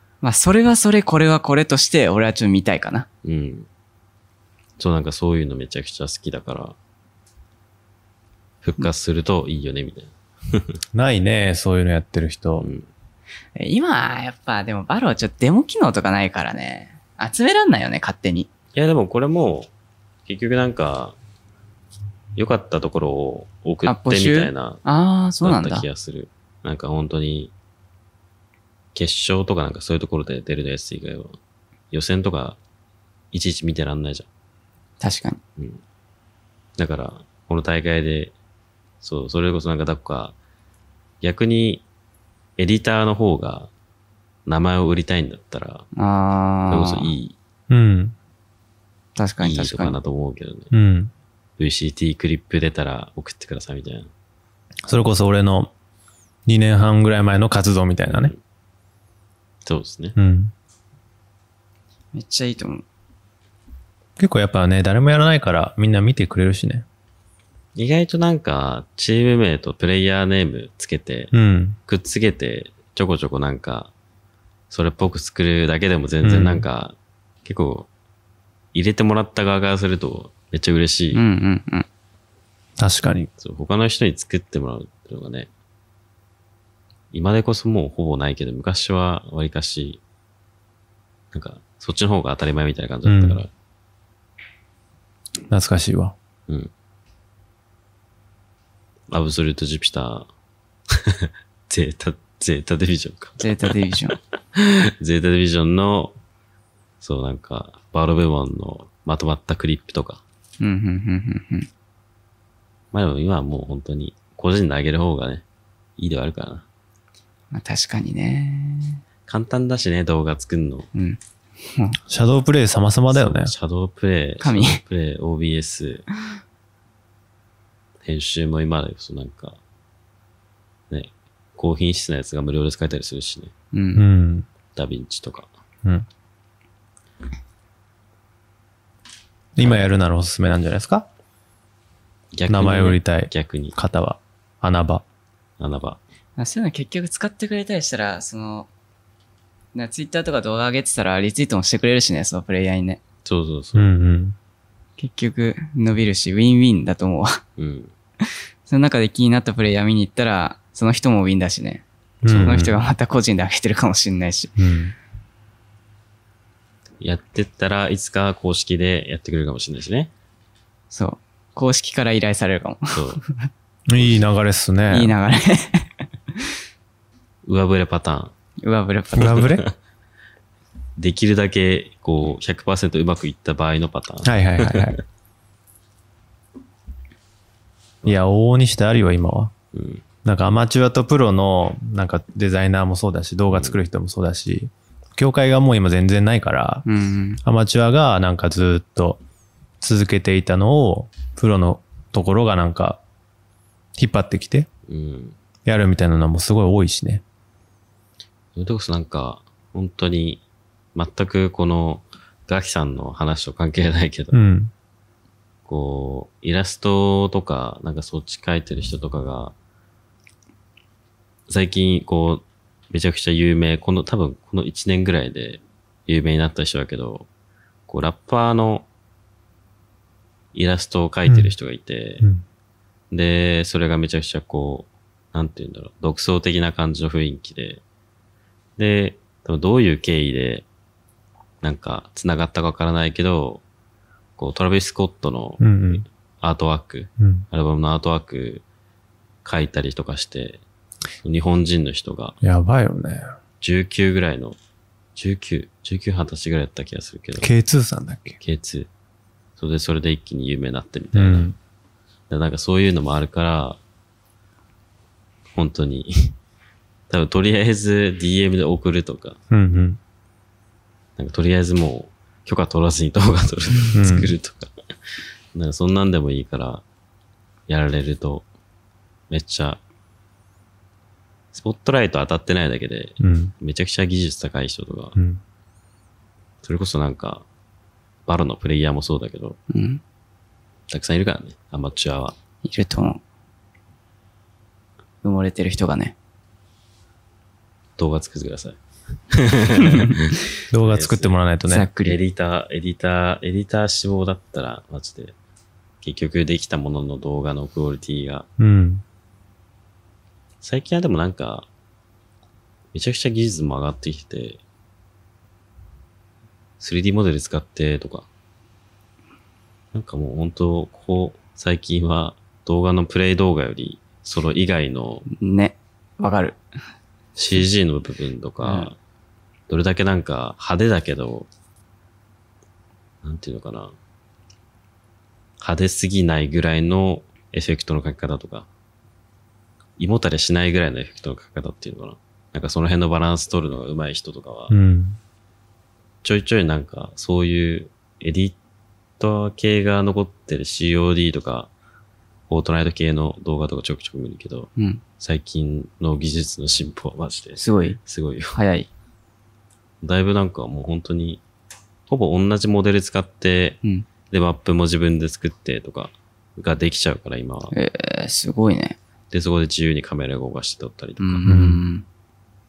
まあそれはそれ、これはこれとして、俺はちょっと見たいかな。うん。そう、なんかそういうのめちゃくちゃ好きだから、復活するといいよね、みたいな。ないね、そういうのやってる人う。ん。え今、やっぱでもバロはちょっとデモ機能とかないからね。集めらんないよね、勝手に。いや、でもこれも、結局なんか、良かったところを送ってあ募み集たいな、ああ、そうなんだっだた気。がする。なんか本当に、決勝とかなんかそういうところで出るやつ以外は、予選とか、いちいち見てらんないじゃん。確かに。うん。だから、この大会で、そう、それこそなんかだっか、逆に、エディターの方が、名前を売りたいんだったら、それあこそあ、いい、うん。確かいにいと確かかにな。と思うけどね。うん。 VCT クリップ出たら送ってくださいみたいな。それこそ俺の2年半ぐらい前の活動みたいなね。そうですね。うん。めっちゃいいと思う。結構やっぱね、誰もやらないからみんな見てくれるしね。意外となんか、チーム名とプレイヤーネームつけて、うん。くっつけて、ちょこちょこなんか、それっぽく作るだけでも全然なんか、結構、入れてもらった側からすると、めっちゃ嬉しい。うんうんうん。確かに。そう他の人に作ってもらうっていうのがね、今でこそもうほぼないけど、昔はわりかし、なんか、そっちの方が当たり前みたいな感じだったから、懐かしいわ。うん。アブソリュートジュピター、 ゼータ、ゼータディビジョンか。 ゼータディビジョン。ゼータディビジョンの、そうなんか、バール部門のまとまったクリップとか。うんうんうんうんうん。まあでも今はもう本当に、個人で上げる方がね、いいではあるからな。まあ確かにね。簡単だしね、動画作るの。うん。シャドープレイ様々だよね。シャドープレイ、神シャドープレイ、OBS、編集も今でこそなんか、ね、高品質なやつが無料で使えたりするしね。う。うんん。ダヴィンチとか。うん。今やるならおすすめなんじゃないですか逆名前を売りたい逆に。方は。穴場。穴場。そういうの結局使ってくれたりしたら、その、なツイッターとか動画上げてたらリツイートもしてくれるしね、そのプレイヤーにね。そうそうそうう。んうん。結局伸びるし、ウィンウィンだと思うわ。 うん。その中で気になったプレイヤー見に行ったら、その人もウィンだしね。その人がまた個人で上げてるかもしんないし。うん。やってったらいつか公式でやってくれるかもしれないしね。そう。公式から依頼されるか も。 そう。いい流れっすね。いい流れ。上振れパターン。 上振れパターン。ラブレはいできるだけ、こう、100%うまくいった場合のパターン。はいはいはい。いや、往々にしてあるよ、今は。うん。なんかアマチュアとプロの、なんかデザイナーもそうだし、動画作る人もそうだし、業界がもう今全然ないから、うん。アマチュアがなんかずっと続けていたのを、プロのところがなんか、引っ張ってきて、うん。やるみたいなのもすごい多いしね。それこそなんか、本当に、全くこの、ガキさんの話と関係ないけど、うん。こう、イラストとか、なんかそっち描いてる人とかが、最近、こう、めちゃくちゃ有名、この、多分この1年ぐらいで有名になった人だけど、こう、ラッパーのイラストを描いてる人がいて、うん。で、それがめちゃくちゃこう、なんて言うんだろう、独創的な感じの雰囲気で、で、多分どういう経緯で、なんか、繋がったかわからないけど、こう、トラビス・スコットのうんうん。アートワーク、うん。アルバムのアートワーク書いたりとかして、日本人の人がやばいよね。 19ぐらいの19、19、20歳ぐらいだった気がするけど、 K2 さんだっけ K2。それで、それで一気に有名になってみたういな。ん。でなんかそういうのもあるから、本当に、 多分とりあえず DM で送るとか、うんうん。なんかとりあえずもう許可取らずに動画撮る、うん作るとか、なんかそんなんでもいいから、やられると、めっちゃ、スポットライト当たってないだけで、うん。めちゃくちゃ技術高い人とかう、ん。それこそなんか、バロのプレイヤーもそうだけど、うん。たくさんいるからね、アマチュアは。いると思う。埋もれてる人がね。動画作ってください。動画作ってもらわないとざねっ。くエり。ディター、エディター、エディター志望だったら、マジで、結局できたものの動画のクオリティが、うん。最近はでもなんか、めちゃくちゃ技術も上がってきてて、3D モデル使ってとか、なんかもう本当、ここ最近は動画のプレイ動画より、その以外のね。わかる。 CG の部分とか、どれだけなんか派手だけど、なんていうのかな。派手すぎないぐらいのエフェクトの書き方とか、胃もたれしないぐらいのエフェクトの書き方っていうのかな。なんかその辺のバランス取るのが上手い人とかはう、ん。ちょいちょいなんかそういうエディター系が残ってる COD とか、フォートナイト系の動画とかちょくちょく見るけど、うん。最近の技術の進歩はマジですごい。すごいよ。早い。だいぶなんかもう本当に、ほぼ同じモデル使って、うん。で、マップも自分で作ってとかができちゃうから今は。えー、すごいね。で、そこで自由にカメラ動かして撮ったりとうか。ん。